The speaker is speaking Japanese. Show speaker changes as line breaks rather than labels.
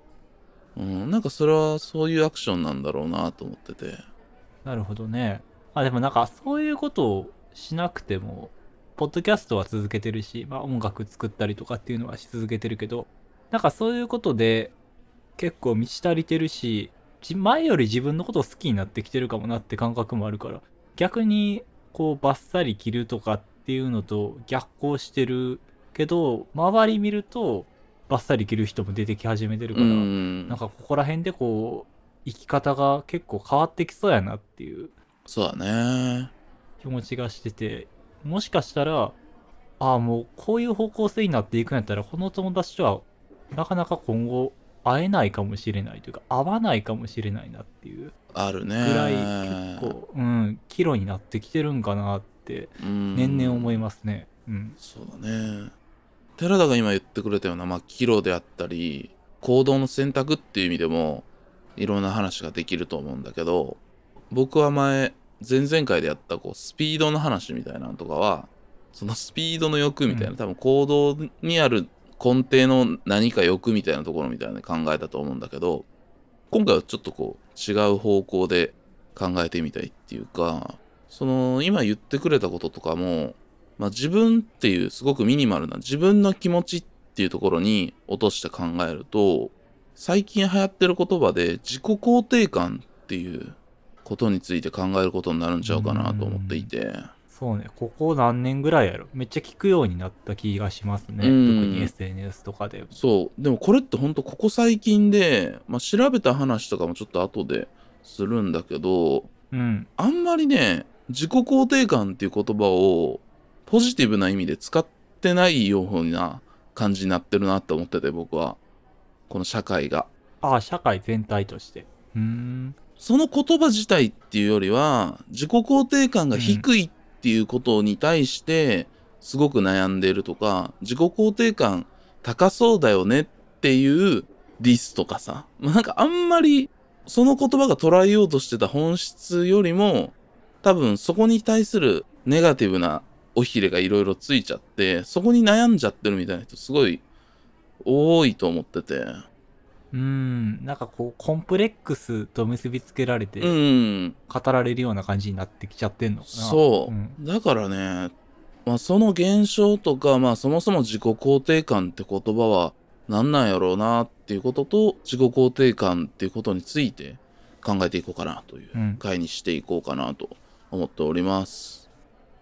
うんなんかそれはそういうアクションなんだろうなと思ってて
なるほどね。あ、でもなんかそういうことをしなくても、ポッドキャストは続けてるし、まあ音楽作ったりとかっていうのはし続けてるけど、なんかそういうことで結構満ち足りてるし、前より自分のことを好きになってきてるかもなって感覚もあるから、逆にこうバッサリ切るとかっていうのと逆行してるけど、周り見るとバッサリ切る人も出てき始めてる
う
から、
ん。
なんかここら辺でこう、生き方が結構変わってきそうやなっていう
そうだね。
気持ちがしてて、もしかしたら、ああ、もうこういう方向性になっていくんやったら、この友達とはなかなか今後会えないかもしれないというか、会わないかもしれないなっていう
あるね。
ぐらい結構、うん、岐路になってきてるんかなって、
うん。
年々思いますね。うん。
そうだね寺田が今言ってくれたような、まあ、岐路であったり行動の選択っていう意味でもいろんな話ができると思うんだけど僕は前前々回でやったこうスピードの話みたいなのとかはそのスピードの欲みたいな、
うん。
多分行動にある根底の何か欲みたいなところみたいな考えたと思うんだけど今回はちょっとこう違う方向で考えてみたいっていうかその今言ってくれたこととかもまあ、自分っていうすごくミニマルな自分の気持ちっていうところに落として考えると最近流行ってる言葉で自己肯定感っていうことについて考えることになるんちゃうかなと思っていて
そうね、ここ何年ぐらいやろ？めっちゃ聞くようになった気がしますね。
うん
特に SNS とかで。
そうでもこれってほんとここ最近で、まあ、調べた話とかもちょっと後でするんだけど
うん。
あんまりね自己肯定感っていう言葉をポジティブな意味で使ってないような感じになってるなって思ってて僕はこの社会が
ああ、社会全体として。うーん。
その言葉自体っていうよりは自己肯定感が低いっていうことに対してすごく悩んでいるとか、自己肯定感高そうだよねっていうディスとかさ、まあなんかあんまりその言葉が捉えようとしてた本質よりも多分そこに対するネガティブなおひれがいろいろついちゃってそこに悩んじゃってるみたいな人すごい多いと思ってて。
うん。なんかこうコンプレックスと結びつけられて
うん。
語られるような感じになってきちゃってんのかな。
そう、
ん。
だからね、まあ、その現象とか、まあ、そもそも自己肯定感って言葉は何なんやろうなっていうことと自己肯定感っていうことについて考えていこうかなという
うん。
回にしていこうかなと思っております。